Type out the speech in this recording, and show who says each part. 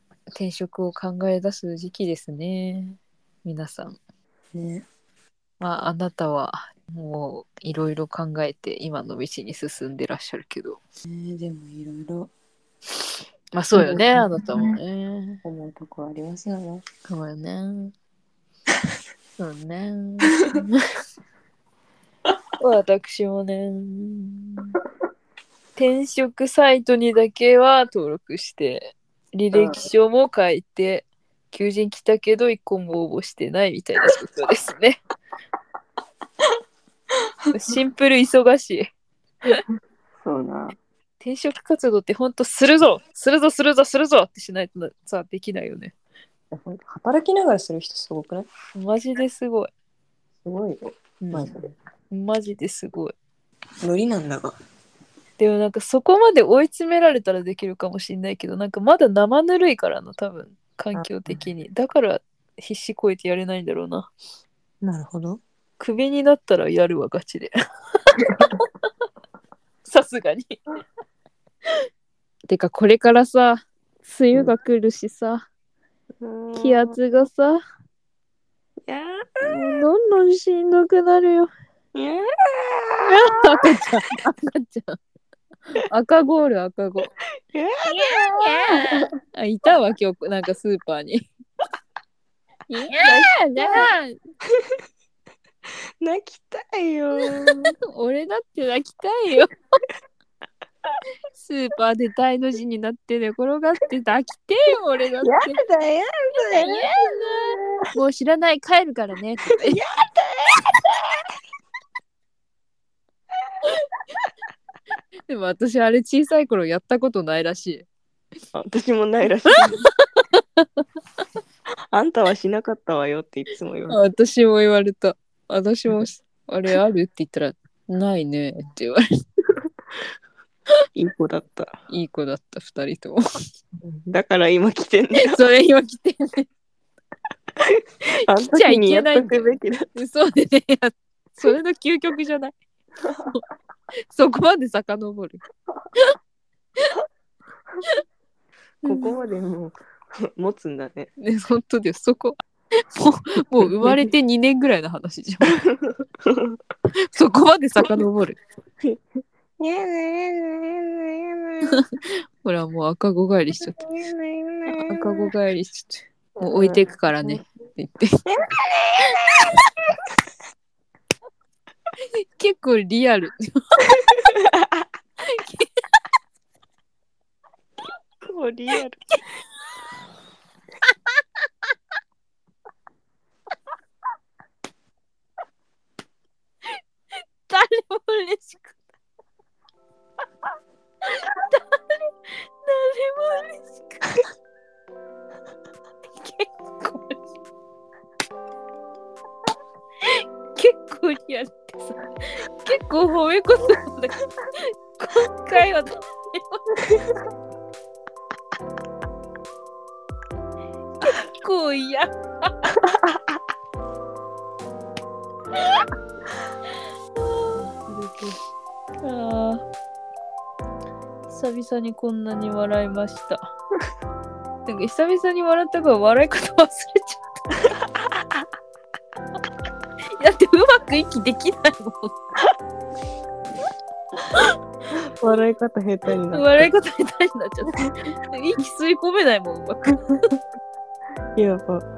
Speaker 1: 転職を考え出す時期ですね皆さん
Speaker 2: ね。
Speaker 1: まああなたはもういろいろ考えて今の道に進んでらっしゃるけど
Speaker 2: ねでもいろいろ
Speaker 1: まあそうよね
Speaker 2: そ
Speaker 1: あ
Speaker 2: う
Speaker 1: な
Speaker 2: で
Speaker 1: た
Speaker 2: すね
Speaker 1: もね
Speaker 2: 思うとこありますよね。
Speaker 1: そうよ ねそうね 私もね転職サイトにだけは登録して履歴書も書いて、求人来たけど一個も応募してないみたいなことです ねシンプル忙しい
Speaker 2: そうな。
Speaker 1: 転職活動ってほんとするぞするぞするぞするぞってしないとさできないよね
Speaker 2: 働きながらする人すごくないす
Speaker 1: マジですごい、
Speaker 2: ごいよ。
Speaker 1: うん
Speaker 2: マジで。
Speaker 1: マジですごい
Speaker 2: 無理なんだが。
Speaker 1: でもなんかそこまで追い詰められたらできるかもしれないけどなんかまだ生ぬるいからな多分環境的にだから必死こいてやれないんだろうな
Speaker 2: なるほど。
Speaker 1: クビになったらやるわガチ でさすがにてかこれからさ梅雨が来るしさ気圧がさ
Speaker 2: いや
Speaker 1: もうどんどんしんどくなるよ
Speaker 2: ーいやー
Speaker 1: 赤ちゃん赤ちゃん赤ゴール赤ゴールあいたわ今日なんかスーパーに。いやだ
Speaker 2: 泣きたいよー。
Speaker 1: 俺だって泣きたいよ。スーパーで大の字になって寝転がって抱きてえよ俺だって
Speaker 2: だやだ
Speaker 1: やもう知らない帰るからねって言ってでも私あれ小さい頃やったことないらしい
Speaker 2: 私もないらしいあんたはしなかったわよっていつも言われる
Speaker 1: 私も言われた私もあれあるって言ったらないねって言われて
Speaker 2: いい子だった
Speaker 1: いい子だった2人とも
Speaker 2: だから今来てんだよ
Speaker 1: それ今来てね
Speaker 2: あん
Speaker 1: 来ちゃ
Speaker 2: 時
Speaker 1: い
Speaker 2: にや
Speaker 1: け
Speaker 2: っ
Speaker 1: ないん
Speaker 2: と
Speaker 1: だ
Speaker 2: く
Speaker 1: よ
Speaker 2: べきだ
Speaker 1: そうでねや それの究極じゃない そこまで遡 る
Speaker 2: ここまでもう持つんだね
Speaker 1: ね本当ですそこもうもう生まれて2年ぐらいの話じゃんそこまで遡る
Speaker 2: やだやだやだ
Speaker 1: ほらもう赤子返りしちゃ った 赤子返りしちゃったもう置いていくからねって言って 結構リアル
Speaker 2: 構リアル
Speaker 1: 誰 も嬉しくない誰誰も嬉しくない結構結構リアルってさ結構褒め言葉だけど今回は誰も結構嫌あー久々にこんなに笑いました。 なんか久々に笑ったから笑い方忘れちゃ った。だってうまく息できないも
Speaker 2: 笑い方下手に
Speaker 1: ん。
Speaker 2: な
Speaker 1: 笑い
Speaker 2: っ
Speaker 1: 方下手になっちゃった。息吸い込めないもん、うまく。
Speaker 2: たやば